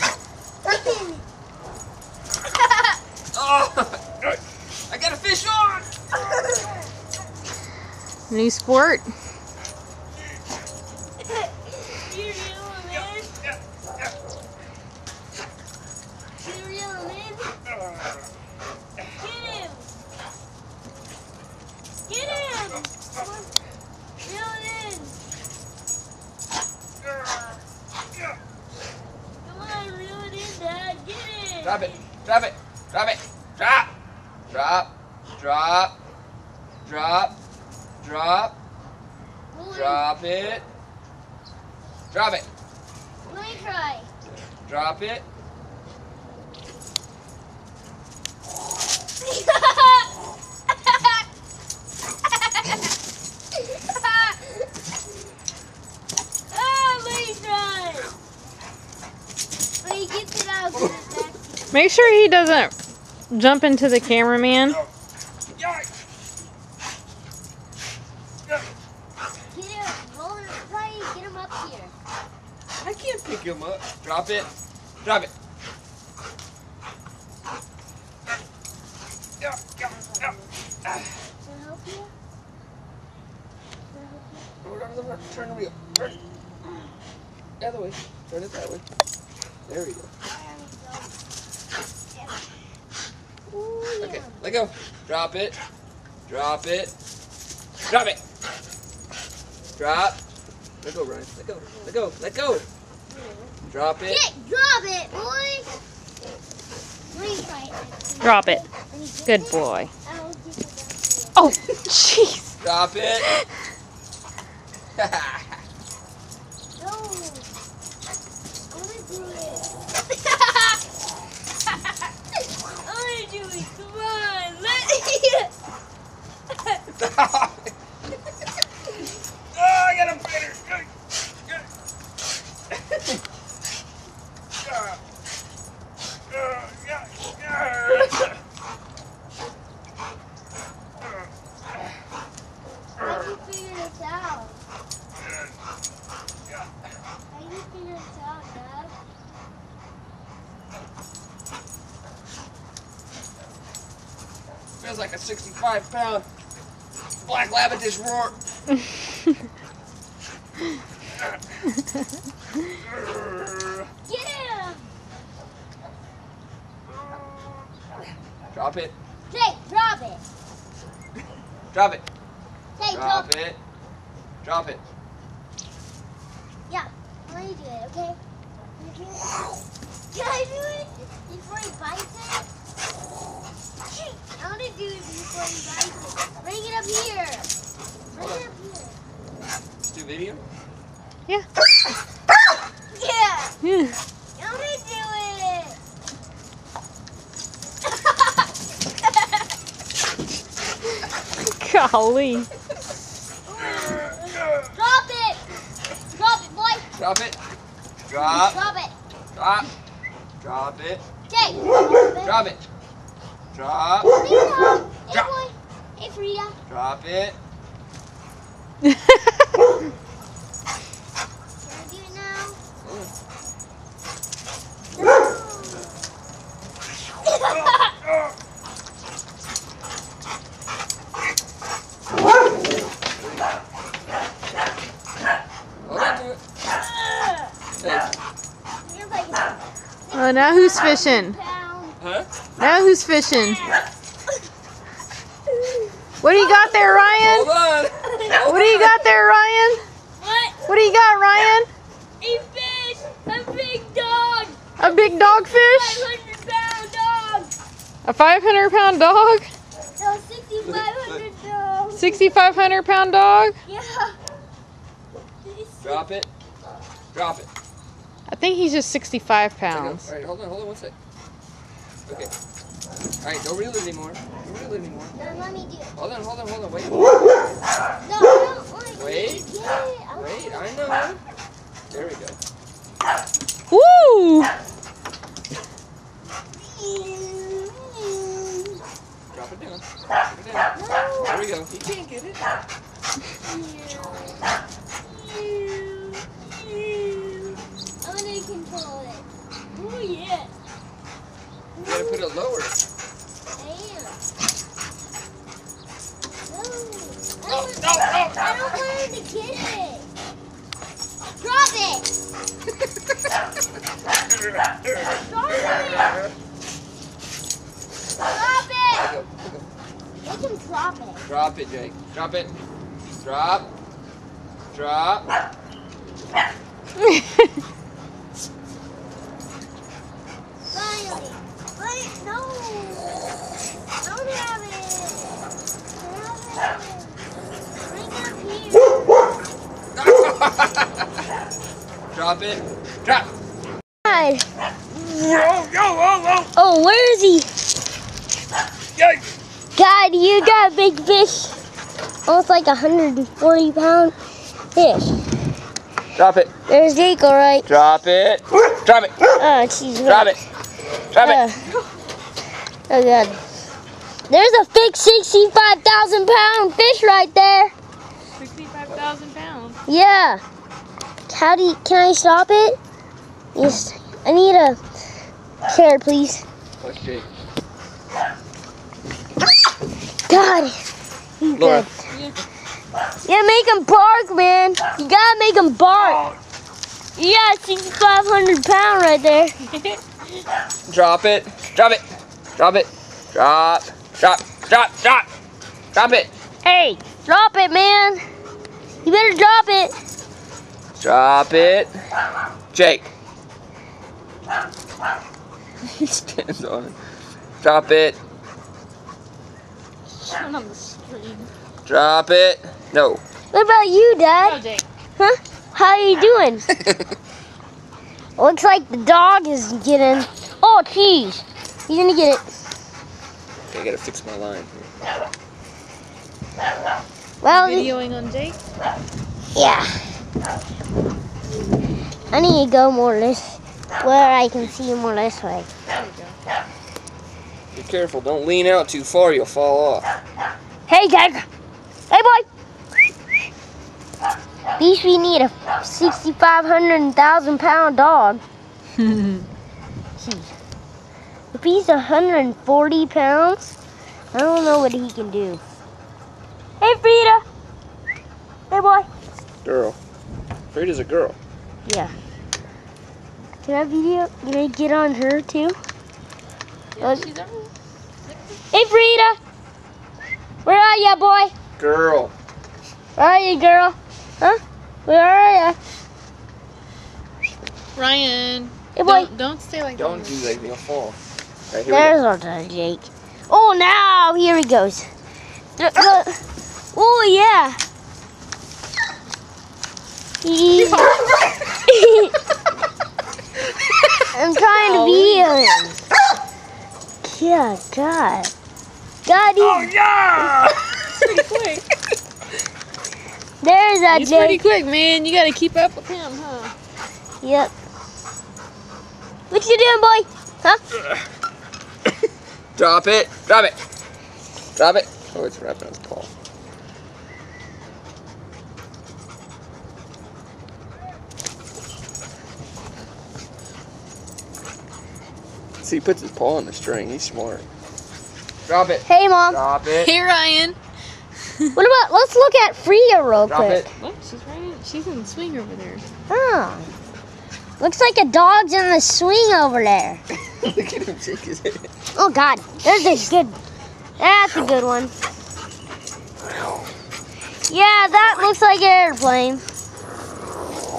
Oh, I got a fish on. New sport. You real man? Yeah, yeah. You real man? Get him! Get him! Come on. Reel it in! Come on, reel it in, Dad. Get it! Drop it. Drop it. Drop it. Drop. Drop. Drop. Drop. Drop. Hold it. Drop it. Drop it. Let me try. Drop it. Oh, let me try. When he gets it out, put it back. Make sure he doesn't jump into the cameraman. Yikes. Get him. Roll it. Try and get him up here. I can't pick him up. Drop it. Drop it. Yeah, yeah, yeah. Can I help you? Can I help you? Turn the wheel. The other way. Turn it that way. There we go. Okay, let go. Drop it. Drop it. Drop it. Drop. Let go, Ryan. Let go. Let go. Let go. Drop it. Get, drop it, boy. Let me try it. Drop it. Let me get Good boy. I'll give it back Oh, jeez. Drop it. to you. No. I want to do it. I want to do it. Come on. Let oh, I got a biter. Good. Good. Ah. Ah, yeah, yeah. How do you figure this out? How do you figure this out, Dad? Feels like a 65 pound black Labrador roar. Get him! Drop it. Hey, drop it. Drop it. Hey, drop, Drop it. Drop it. Yeah, you to do it, okay? Can I do it? Can I do it before he bites it? I want to do it before he bites it. Bring it up here. Bring it up here. Do video. Yeah. Yeah, Yeah. I want do it. Golly. drop it. Drop it, boy. Drop it. Drop. Drop it. Drop. Drop it. Okay. Drop it. Drop. Hey, Tom. Hey, Drop. boy. Hey, Frida. Drop it. Can I do it now? Hold on to it. Hey. You're like Oh, now who's fishing? Huh? Now who's fishing? What do you got there, Ryan? Hold on. What do you got there, Ryan? What? What do you got, Ryan? A fish! A big dog! A big dogfish? 500 pound dog! A 500 pound dog? No, 6,500 dog! 6,500 pound dog? Yeah. Drop it. Drop it. I think he's just 65 pounds. right, hold on, hold on one sec. Okay. All right, don't reel it anymore. Don't reel it anymore. Now let me do it. Hold on, hold on, hold on. Wait. No, I don't want to Wait. get it. I Wait, I know. There we go. Woo! Drop it down. Drop it down. There we go. He can't get it. I want to can pull it. Oh yeah. You gotta put it lower. Damn. No. I No, no, no, I don't want her to get it. Drop it. Drop it. Drop it. Go, go. Make him drop it. Drop it, Jake. Drop it. Drop. Drop. No. Don't have it. Have it. Bring up here. Drop it. Drop. God. Whoa, whoa, whoa. Oh, where is he? Yikes. God, you got a big fish. Almost like a 140 pound fish. Drop it. There's Jake, all right. Drop it. Drop it. Oh, jeez. Drop it. Drop Uh, it. Oh, God. There's a big 65,000 pound fish right there. 65,000 pounds. Yeah. How do you, can I stop it? Yes. I need a chair, please. Watch Jake. God. You good. Yeah, make him bark, man. You gotta make him bark. Yeah, 6,500 pound right there. Drop it. Drop it. Drop it. Drop. Drop. Drop. Drop. Drop it. Hey, drop it, man. You better drop it. Drop it. Jake. He stands on it. Drop it. Showing on the screen. Drop it. No. What about you, Go, Dad? Jake. Huh? How are you doing? Looks like the dog is getting. Oh, jeez. He's gonna get it. I gotta fix my line. Well, the- Videoing on Jake. yeah. I need to go more this where I can see more this way. There you go. Be careful. Don't lean out too far. You'll fall off. Hey, Dad. Hey, boy. At least we need a 6,500 and 1,000 pound dog. If he's 140 pounds, I don't know what he can do. Hey, Frida. Hey, boy. Girl. Frida's a girl. Yeah. Can I video? Can I get on her too? Yeah, Look. she's alright. Hey, Frida. Where are ya, boy? Girl. Where are you, girl? Huh? Where are ya? Ryan. Hey, boy. Don't, don't stay like that. Don't do that. You'll fall. Right, here we go. There's our dad, Jake. Oh, now here he goes. Look, look. Oh, yeah. He- I'm trying to be him. Yeah, God. God, Oh, he's, yeah! pretty quick. there's that Jake. He's pretty Jake. quick, man. You gotta keep up with him, huh? Yep. What you doing, boy? Huh? Drop it. Drop it. Drop it. Oh, it's wrapping his paw. See, he puts his paw on the string. He's smart. Drop it. Hey, Mom. Drop it. Hey, Ryan. What about, let's look at Freya real Drop quick. it. Look, she's right. In, she's in the swing over there. Oh. Looks like a dog's in the swing over there. Look at him shake his head. Oh God, there's a good. That's a good one. Yeah, that looks like an airplane.